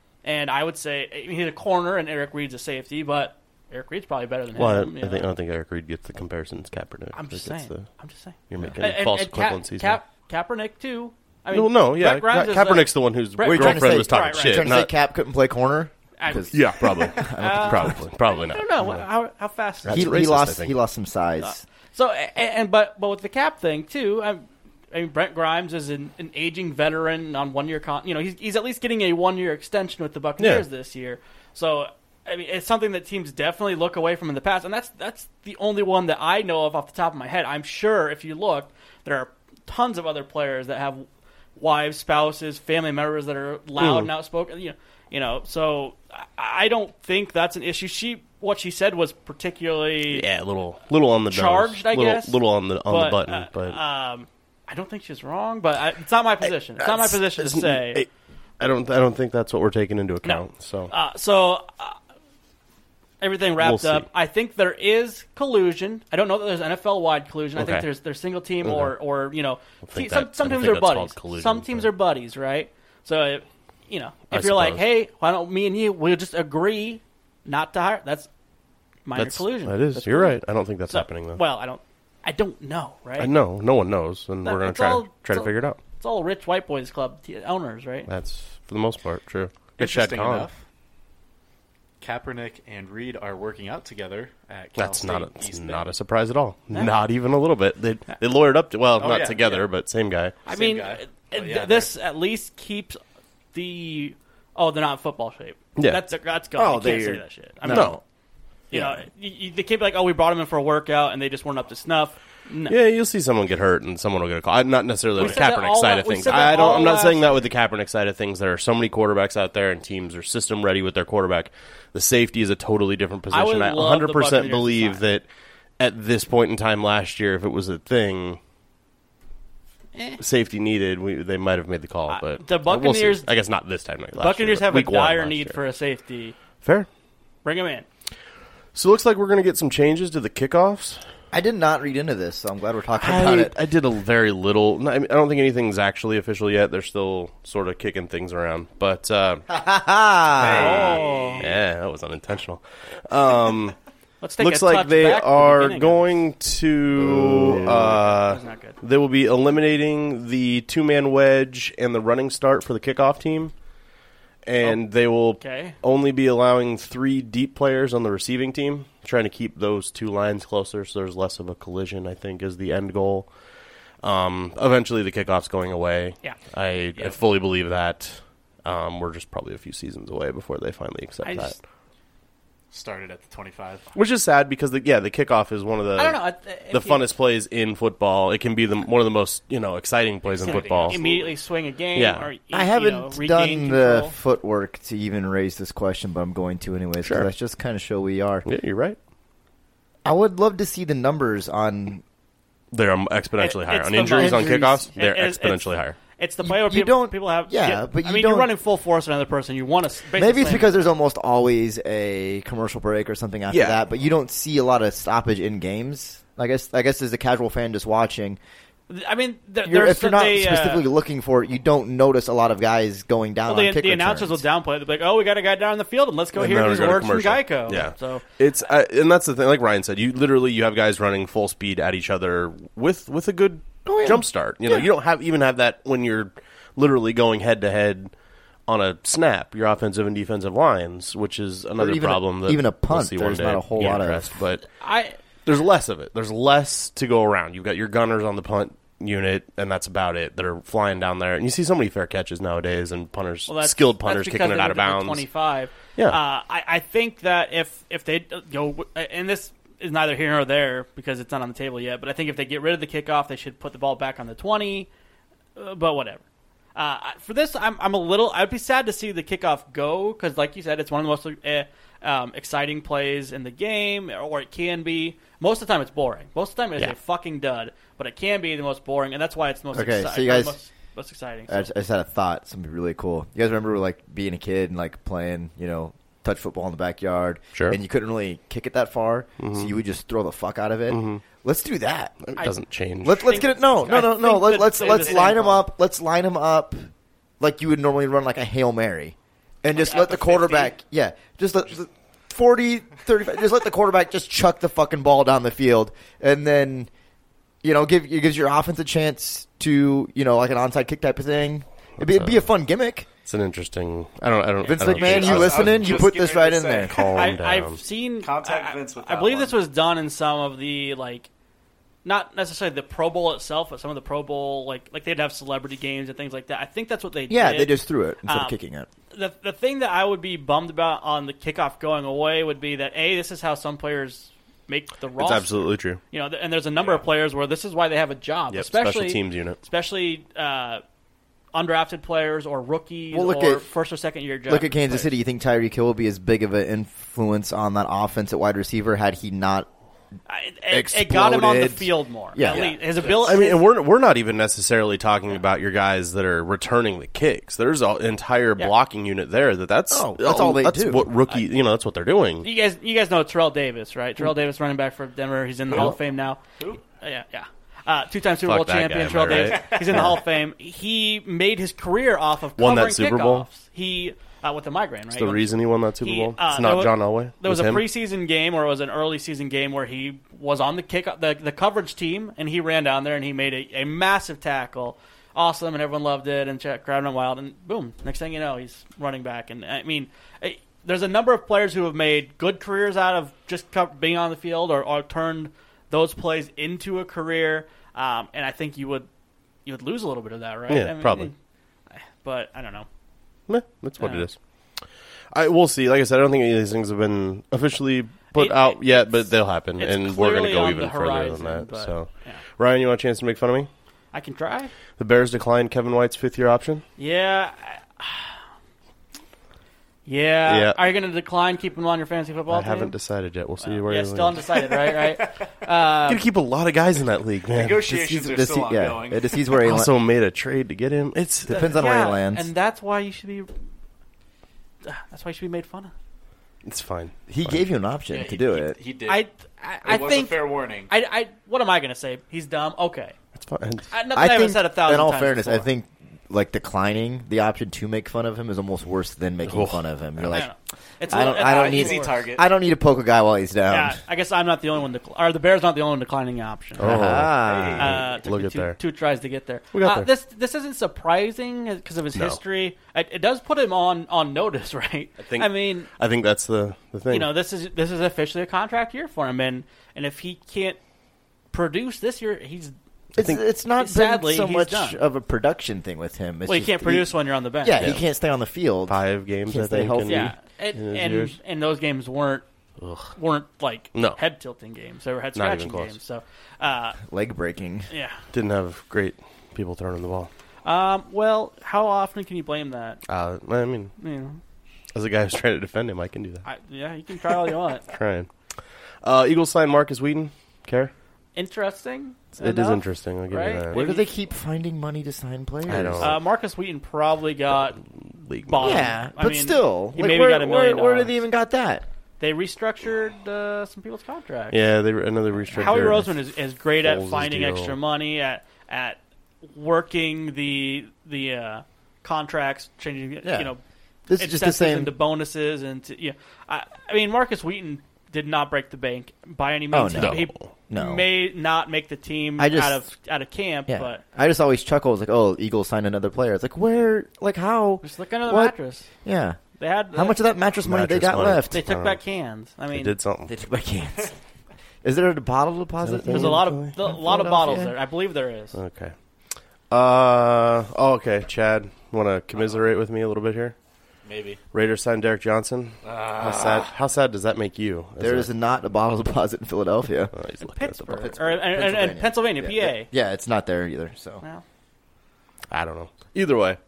And I would say I mean, he's a corner and Eric Reed's a safety, but Eric Reed's probably better than him. Well, I, you I, think, I know. don't think Eric Reed gets the comparisons Kaepernick. I'm just I saying. think that's the- I'm just saying. you're making And, and, false and Ka- equivalencies. there. Cap, Kaepernick too. I mean, well, no, yeah. Brett Grimes Ka- is a- Kaepernick's the one whose Brett Trying to girlfriend say- was talking right, right. shit. Trying to say not- Cap couldn't play corner I- because yeah, probably, probably, probably Uh, I not. don't know how, how fast. he, he racist, I lost think. he lost some size. Uh, So and, and but but with the cap thing too, I, I mean Brent Grimes is an, an aging veteran on one year con. You know he's he's at least getting a one year extension with the Buccaneers Yeah. this year. So I mean it's something that teams definitely look away from in the past, and that's that's the only one that I know of off the top of my head. I'm sure if you look, there are tons of other players that have wives, spouses, family members that are loud and outspoken. You know, you know. So I, I don't think that's an issue. She what she said was particularly Yeah, a little, little on the nose. charged, I little, guess. little on the on the button, uh, but um, I don't think she's wrong. But I, it's not my position. It's not my That's- position to it's- say. it- I don't, I don't think that's what we're taking into account. So uh, so uh, everything wrapped We'll see. up. I think there is collusion. I don't know that there's NFL wide collusion. I Okay. think there's there's single team or or you know think te- some that- some I don't teams think are that's buddies. called collusion, some teams but- are buddies, right? So if, you know I if you're like, suppose. hey, why don't me and you we'll just agree not to hire? That's minor that's collusion. That is, That's you're collusion. right. I don't think that's So- happening though. Well, I don't. I don't know, right? I know, no one knows, and That- we're gonna it's try all- to try it's to all- figure it out. It's all rich white boys club t- owners, right? That's for the most part true. It's Shad Interesting Khan. enough, Kaepernick and Reed are working out together at Cal That's State not a, it's East not Bay. a surprise at all. Not even a little bit. They they lawyered up to well, Oh, not yeah, together, yeah. but same guy. I Same mean, guy. uh, Oh, th- yeah, this at least keeps the oh, they're not in football shape. Yeah. that's that's gone. Oh, you can't they're- say that shit. I mean, no. you know, you, you, they can't be like, oh, we brought him in for a workout and they just weren't up to snuff. No. Yeah, you'll see someone get hurt and someone will get a call. I- Not necessarily the said that Kaepernick all side la- of we things. said that I don't. all I'm not last- saying that with the Kaepernick side of things. There are so many quarterbacks out there, and teams are system ready with their quarterback. The safety is a totally different I would position. I love 100 the Buccaneers to percent believe sign. that at this point in time last year, if it was a thing, safety needed, we, they might have made the call. But uh, the we'll see. Buccaneers- I guess not this time. Like last Buccaneers year, have but a week one dire last need year. for a safety. fair. Bring him in. So it looks like we're going to get some changes to the kickoffs. I did not read into this, so I'm glad we're talking about I, it. I did a very little. no, I, mean, I don't think anything's actually official yet. They're still sort of kicking things around, but uh, Ah. yeah, that was unintentional. Oh, Let's take Looks a like touch they back to the are beginning of going to. Uh, That's not good. they will be eliminating the two man wedge and the running start for the kickoff team, and they will okay. only be allowing three deep players on the receiving team. Trying to keep those two lines closer, so there's less of a collision. I think is the end goal. Um, eventually, the kickoff's going away. Yeah. I, I Yeah. fully believe that. Um, we're just probably a few seasons away before they finally accept I that. just- started at the 25. Which is sad because the yeah the kickoff is one of the I don't know. I th- the if you funnest plays in football. It can be the one of the most you know exciting plays in Exciting. football. Immediately swing a game. Yeah. Or, I you haven't know, regain done the control. footwork to even raise this question, but I'm going to anyways because Sure. that's just kind of show we are. Yeah, you're right. I would love to see the numbers on. They're um, exponentially It- higher it's on the injuries on injuries. kickoffs. They're It- it's- exponentially higher. It's the play where you people, don't- people have. yeah, but you I mean, don't- you're running full force on another person. You want to. Maybe it's because there's almost always a commercial break or something after Yeah. that, but you don't see a lot of stoppage in games. I guess I guess as a casual fan just watching, I mean, there, you're, there's if you're not they, uh, specifically looking for it, you don't notice a lot of guys going down. well, the, on kick the announcers will returns. downplay it. They'll be like, "Oh, we got a guy down on the field, and let's go And hear then his we go to words from commercial. Geico." Yeah, So it's I, and that's the thing. Like Ryan said, you literally you have guys running full speed at each other with with a good Oh, jump start. You know, you don't have even have that when you're literally going head to head on a snap. Your offensive and defensive lines, which is another even a- problem. that even a we'll punt, see one there's day not a whole get lot of- addressed, but I. there's less of it. There's less to go around. You've got your gunners on the punt unit, and that's about it. That are flying down there, and you see so many fair catches nowadays, and punters, Well, that's, skilled punters, that's kicking because it they out of look at the bounds. 25. Yeah. Uh, I, I think that if if they uh, go and this is neither here nor there because it's not on the table yet, but I think if they get rid of the kickoff, they should put the ball back on the 20. Uh, but whatever. Uh, I- for this, I'm I'm a little. I'd be sad to see the kickoff go because, like you said, it's one of the most uh, um, exciting plays in the game, or it can be. Most of the time, it's boring. Most of the time, it's Yeah. a fucking dud, but it can be the most boring, and that's why it's the most Okay, exci- uh, so you guys- most, most exciting. I So- just, I just had a thought, something really cool. You guys remember like being a kid and like playing, you know, touch football in the backyard, Sure. And you couldn't really kick it that far, so you would just throw the fuck out of it. Let's do that. It doesn't change. Let's let's think- get it. No, no, I no, no. think Let, that let's they're let's the line same them problem. up. Let's line them up, like you would normally run like a hail mary, and just Like let at the the quarterback. Yeah, just let. Just, 40, 35, just let the quarterback just chuck the fucking ball down the field, and then you know, give it gives your offense a chance to, you know, like an onside kick type of thing. It'd be, it'd be a fun gimmick. It's an interesting. I don't. I don't. Vince I don't McMahon, think- you I was- I was listening? You just put this getting right ready in to say. there. Calm I, down. I've seen. Contact I- Vince with I that believe one. this was done in some of the like, not necessarily the Pro Bowl itself, but some of the Pro Bowl like like they'd have celebrity games and things like that. I think that's what they Yeah, did. they just threw it instead Um, of kicking it. the the thing that I would be bummed about on the kickoff going away would be that a this is how some players make the It's roster. absolutely true. You know, th- and there's a number of players where this is why they have a job, Yep, especially special teams unit. especially uh, undrafted players or rookies Well, look or at- first or second year. Look at draft Kansas players. City. You think Tyreek Hill would be as big of an influence on that offense at wide receiver had he not? I- It, it got him on the Exploded. field more. Yeah. at Yeah. least. his ability. I mean, and we're we're not even necessarily talking about your guys that are returning the kicks. There's an entire Yeah. blocking unit there that that's Oh, that's all they that's do. What rookie? you know, that's what they're doing. You guys, you guys know Terrell Davis, right? Mm. Terrell Davis, running back for Denver. He's in the Hall of Fame now. Uh, Yeah, yeah. Uh, two-time Super Fuck Bowl that guy, champion am Terrell I Davis. right? He's in the Hall of Fame. He made his career off of Won covering that Super kickoffs. Bowl? He uh, with the migraine, right? The reason he won that Super He, Bowl, uh, it's there not was- John Elway. There was It's a him. preseason game or it was an early season game where he was on the kick the, the coverage team and he ran down there and he made a, a massive tackle. Awesome, and everyone loved it, and check, crowd went wild, and boom! Next thing you know, he's running back, and I mean, eh, there's a number of players who have made good careers out of just co- being on the field, or, or turned those plays into a career, um, and I think you would you would lose a little bit of that, right? Yeah, I mean, probably. eh, But I don't know. Meh, that's what Yeah. it is. I we'll see. Like I said, I don't think any of these things have been officially put It- out yet, it's- but they'll happen, It's and we're going to clearly go on even the further horizon, than that. but, So, yeah. Ryan, you want a chance to make fun of me? I can try. The Bears declined Kevin White's fifth year option. Yeah. I- Yeah. Yeah. Are you going to decline keeping him on your fantasy football I haven't team? decided yet. We'll see where yeah, he still lands. undecided, right? Right. You gotta keep a lot of guys in that league, man. Negotiations are This- still yeah, ongoing. it just he's where he also made a trade to get him. It's Depends on where yeah, he lands. and that's why you should be. That's why you should be made fun of. it's fine. he gave you an option Yeah, to he- do he- it. He did. I, I, I it was think. a fair warning. I, I, what am I going to say? He's dumb. Okay. It's fine. I, nothing I, I haven't think, said a thousand in all times fairness, I before. think like declining the option to make fun of him is almost worse than making fun of him. You're I like, don't know. It's a I little- don't- it's I a don't little need- worse. Easy target. I don't need to poke a guy while he's down. Yeah, I guess I'm not the only one. Decl- or the Bears not the only one declining option. Oh, Ah. Uh, it took Oh. Look me at two, there. Two tries to get there. We got Uh, there. This this isn't surprising because of his No. history. It, it does put him on on notice, right? I think- I mean, I think that's the, the thing. you know, this is this is officially a contract year for him, and and if he can't produce this year, he's It's, think- it's not been Sadly, so he's much done. of a production thing with him. It's well, he just- can't produce when you're on the bench. Yeah, he can't stay on the field. five games. Can't I stay think. healthy. in- yeah, in and his and, years. and those games weren't weren't like No. head tilting games. They were head Not even scratching close. games. So, uh, Leg breaking. yeah. Didn't have great people throwing the ball. Um, well, how often can you blame that? Uh, I mean, You know, as a guy who's trying to defend him, I can do that. I, yeah, you can try all you want. Trying. Uh, Eagles sign Marcus Whedon. Care? Interesting. It is enough? interesting. I'll give right? you that. Where do they keep finding money to sign players? I don't- Uh, Marcus Wheaton probably got League. bottom. Yeah, I but mean, still, he like, maybe where, got a million where, where did dollars. they even got that? They restructured uh, some people's contracts. Yeah, they were another restricted. Howie Roseman is, is great at Foles' finding deal. extra money at at working the the uh, contracts, changing Yeah. you know This is just the incentives same. into bonuses and to, yeah. I, I mean, Marcus Wheaton did not break the bank by any Oh, means. no. He No. may not make the team I just- out of out of camp, yeah, but I just always chuckle. It's like, oh, Eagles signed another player. It's like, where? Like how? just look under the What? mattress. Yeah. They had How much of that mattress money they Mattress got money. left? They took Uh, back cans. I They mean, did something. took my cans. Is there a bottle deposit? thing? there's a lot of a lot of Philadelphia? bottles there. I believe there is. Okay. Uh, oh, okay. Chad, want to commiserate with me a little bit here? Maybe. Raiders signed Derek Johnson. how sad? How sad does that make you? as There a- is not a bottle deposit in Philadelphia. Oh, he's looking at the Pittsburgh, ball. or, and, and- and Pennsylvania, Yeah, PA. yeah. Yeah, it's not there either. So Well, I don't know. Either way,